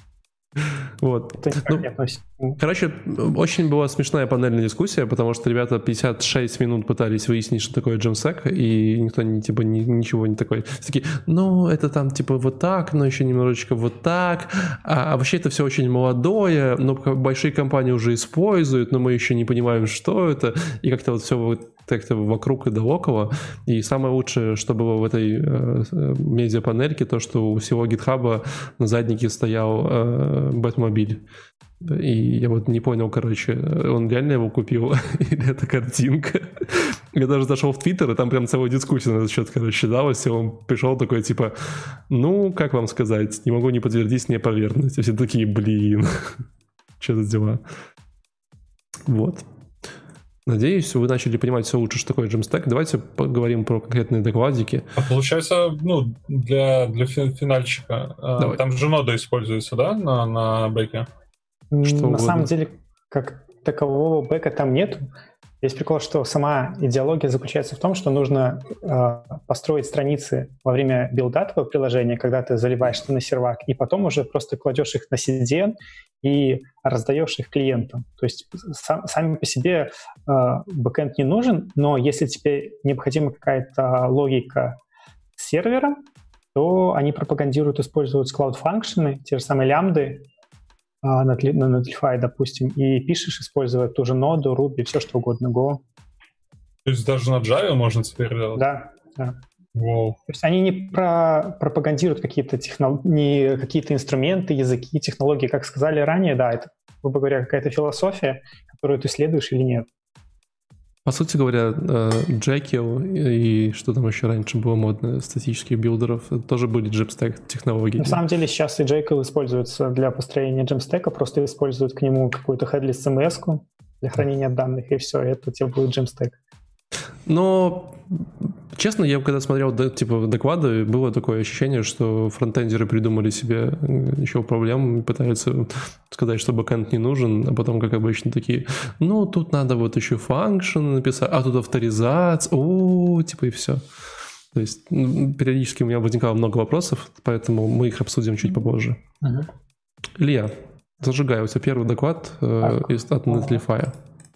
вот. Ну, короче, очень была смешная панельная дискуссия, потому что ребята 56 минут пытались выяснить, что такое джемсек, и никто не, типа ни, ничего не такой. Все такие, ну, это там типа вот так, но еще немножечко вот так. А, а вообще это все очень молодое, но большие компании уже используют, но мы еще не понимаем, что это. И как-то вот все вот как-то вокруг и до около. И самое лучшее, что было в этой э, медиапанельке, то, что у всего гитхаба на заднике стоял э, Бэтмобиль. И я вот не понял, короче, он реально его купил или это картинка? Я даже зашел в Твиттер, и там прям целая дискуссия на этот счет, короче, далась, и он пришел такой, типа, ну, как вам сказать, не могу не подтвердить, не опровергнуть. И все такие, блин, что за дела? Вот. Надеюсь, вы начали понимать все лучше, что такое Jamstack. Давайте поговорим про конкретные докладики. А получается, ну, для, для финальщика, а, Давай. там же нода используется, да, на, на бэке? Что на угодно. самом деле, как такового бэка там нет. Есть прикол, что сама идеология заключается в том, что нужно э, построить страницы во время билда твоего приложения, когда ты заливаешь на сервак, и потом уже просто кладешь их на CDN и раздаешь их клиентам. То есть сам, сами по себе э, бэкэнд не нужен, но если тебе необходима какая-то логика с сервером, то они пропагандируют, используют cloud функшены, те же самые лямбды, а, на, на Netlify, допустим, и пишешь, используя ту же ноду, Ruby, все что угодно, Go. То есть даже на Java можно теперь делать? Да, да. Wow. То есть они не про пропагандируют какие-то технол... не какие-то инструменты, языки, технологии, как сказали ранее, да, это, грубо говоря, какая-то философия, которую ты следуешь или нет. По сути говоря, э, и что там еще раньше было модно, статических билдеров, тоже были Jamstack технологии. На самом деле сейчас и Jekyll используется для построения Jamstack, просто используют к нему какую-то headless CMS для хранения данных, и все, это тебе будет Jamstack. Но Честно, я когда смотрел типа доклады, было такое ощущение, что фронтендеры придумали себе еще проблем, пытаются сказать, что бэкэнд не нужен, а потом, как обычно, такие, ну, тут надо вот еще function написать, а тут авторизация, о, типа и все. То есть периодически у меня возникало много вопросов, поэтому мы их обсудим чуть попозже. Uh-huh. Илья, зажигай, у тебя первый доклад э, из, от Netlify.